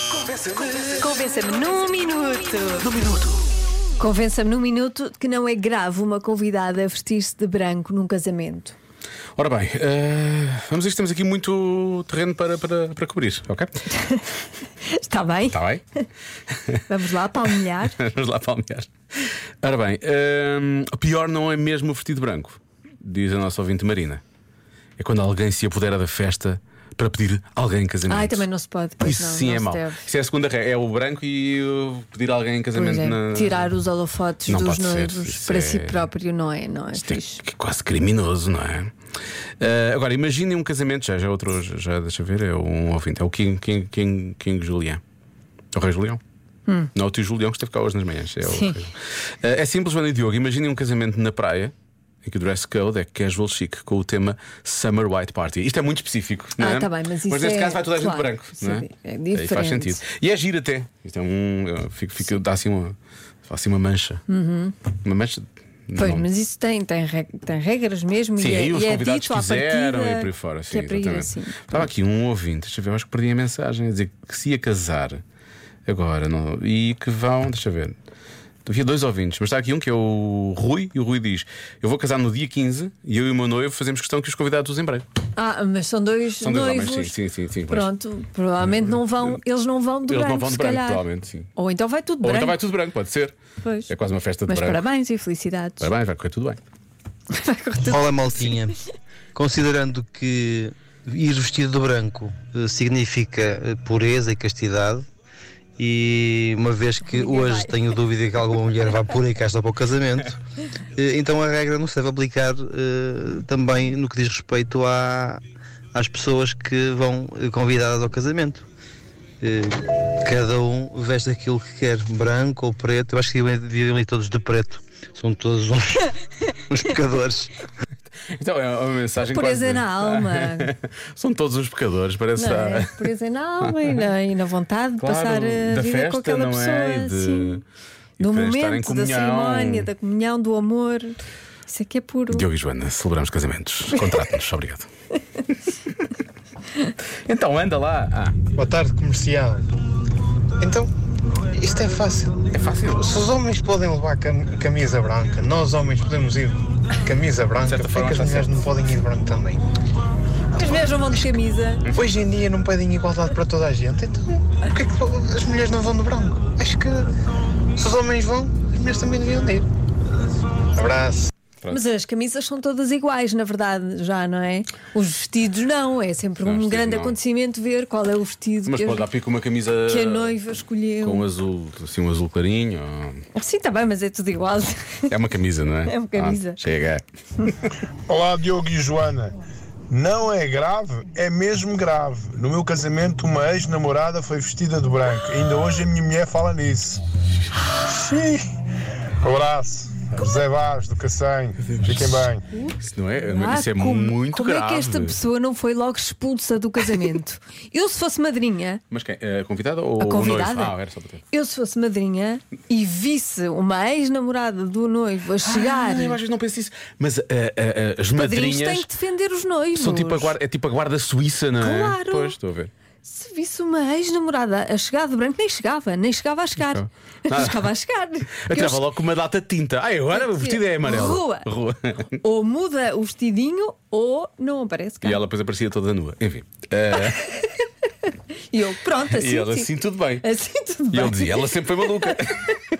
Convença-me num minuto. No minuto. Convença-me num minuto que não é grave uma convidada a vestir-se de branco num casamento. Ora bem, eh, vamos a isto. Temos aqui muito terreno para, para, para cobrir, ok? Está bem? Está bem? Vamos lá palmilhar. Vamos lá palmear. Ora bem, ehm, o pior não é mesmo o vestido branco, diz a nossa ouvinte Marina. É quando alguém se apodera da festa para pedir alguém em casamento. Ai, também não se pode. pois Isso não, sim não é se mau. deve. Isso é a segunda regra. É o branco e o pedir alguém em Pois casamento. é, na- Tirar os holofotes Não dos pode ser, noivos isso para é- si próprio não é, não é fixe. Que é quase criminoso, não é? Ah, agora, imaginem um casamento, já, já outro, já deixa eu ver, é um ouvinte, é o King, King, King, King Julián. É o Rei Julião. Não, é o tio Julião que esteve cá hoje nas manhãs. É, o Hum. Sim. Rei. Ah, é simples, Joana e Diogo. Imaginem um casamento na praia. Em que o dress code é casual chic com o tema Summer White Party. Isto é muito específico, não Ah, é? tá bem, mas isso neste é- caso vai toda a gente claro, branco, isso não é? é Aí faz diferente. sentido. E é giro até. Isto é um. eu Fico, fico, dá assim uma, faz assim uma mancha. Uma mancha. Uhum. Pois, não- mas isso tem, tem, reg- tem regras mesmo Sim, e, é, aí os e é convidados dito à quiseram partida e por aí fora. Sim, que é para ir exatamente. assim. Estava aqui um ouvinte, deixa eu ver, eu acho que perdi a mensagem, a dizer que se ia casar agora não- e que vão, deixa eu ver. Havia dois ouvintes, mas está aqui um que é o Rui, e o Rui diz: Eu vou casar no dia 15 e eu e o meu noivo fazemos questão que os convidados usem branco. Ah, mas são dois São dois noivos. homens, sim, sim, sim. sim, mas Pronto, provavelmente não vão, eles não vão de Eles branco, não vão de se branco, calhar. provavelmente, sim. Ou então vai tudo Ou branco. então vai tudo branco, pode ser. Pois. É quase uma festa de Mas branco. parabéns e felicidades. Parabéns, vai correr tudo bem. Vai correr tudo. Olá, maltinha. Considerando que ir vestido de branco eh, significa eh, pureza e castidade, e uma vez que hoje tenho dúvida que alguma mulher vá pura e casta para o casamento, eh, então a regra não se deve aplicar eh, também no que diz respeito à- às pessoas que vão eh, convidadas ao casamento. Eh, Cada um veste aquilo que quer, branco ou preto. Eu acho que deviam ir todos de preto. São todos uns, uns pecadores. Então é uma mensagem Pureza quase- na alma. São todos os pecadores, parece. Não é? a- Pureza na alma e na, e na vontade de Claro, passar eh, a da vida festa, com aquela não pessoa. é? E de- sim. e Do de estar em momento, da comunhão. cerimónia, da comunhão, do amor. Isso é que é puro. Diogo e Joana, celebramos casamentos. Contrate-nos, obrigado. então anda lá. Ah, Boa tarde, comercial. Então, isto é fácil. é fácil. Se os homens podem levar cam- camisa branca, nós homens podemos ir de camisa branca, certa porque forma é que as está mulheres não podem ir de branco também? As mulheres não vão de camisa. Hoje em dia não pedem igualdade para toda a gente, então porquê que as mulheres não vão de branco? Acho que se os homens vão, as mulheres também deviam de ir. Abraço. Mas as camisas são todas iguais, na verdade, já, não é? Os vestidos não. É sempre um Não, vestido grande não. acontecimento ver qual é o vestido Mas que, pode dar pico uma camisa que a noiva escolheu. com azul, assim, um azul clarinho. ou- Sim, está bem, mas é tudo igual. É uma camisa, não é? É uma camisa. Ah, chega. Olá, Diogo e Joana. Não é grave, é mesmo grave. No meu casamento, uma ex-namorada foi vestida de branco. Ainda hoje a minha mulher fala nisso. Sim. Abraço. José Vaz, do Cacém. Fiquem bem. Isso, não é, Ah, isso é como, muito como grave. é que esta pessoa não foi logo expulsa do casamento? eu, se fosse madrinha, Mas quem? A convidada ou a o convidada, noivo? Ah, era só para ter. eu, se fosse madrinha e visse uma ex-namorada do noivo a chegar, Ah, eu às vezes não penso isso. Mas ah, ah, ah, padrinhos as madrinhas têm que defender os noivos. são tipo a guarda, é tipo a guarda suíça, não é? Claro. Pois, estou a ver. Se visse uma ex-namorada a chegar de branco, nem chegava, nem chegava a chegar. Então, Nada. Nem chegava a chegar. Eu Eu estava logo com uma data de tinta. Ah, agora o vestido é amarelo. Rua. Rua. Ou muda o vestidinho ou não aparece cá. E ela depois aparecia toda nua. Enfim. Eh, E eu, pronto, assim. e ela sim. assim, tudo bem. Assim tudo E bem. ele dizia, ela sempre foi maluca.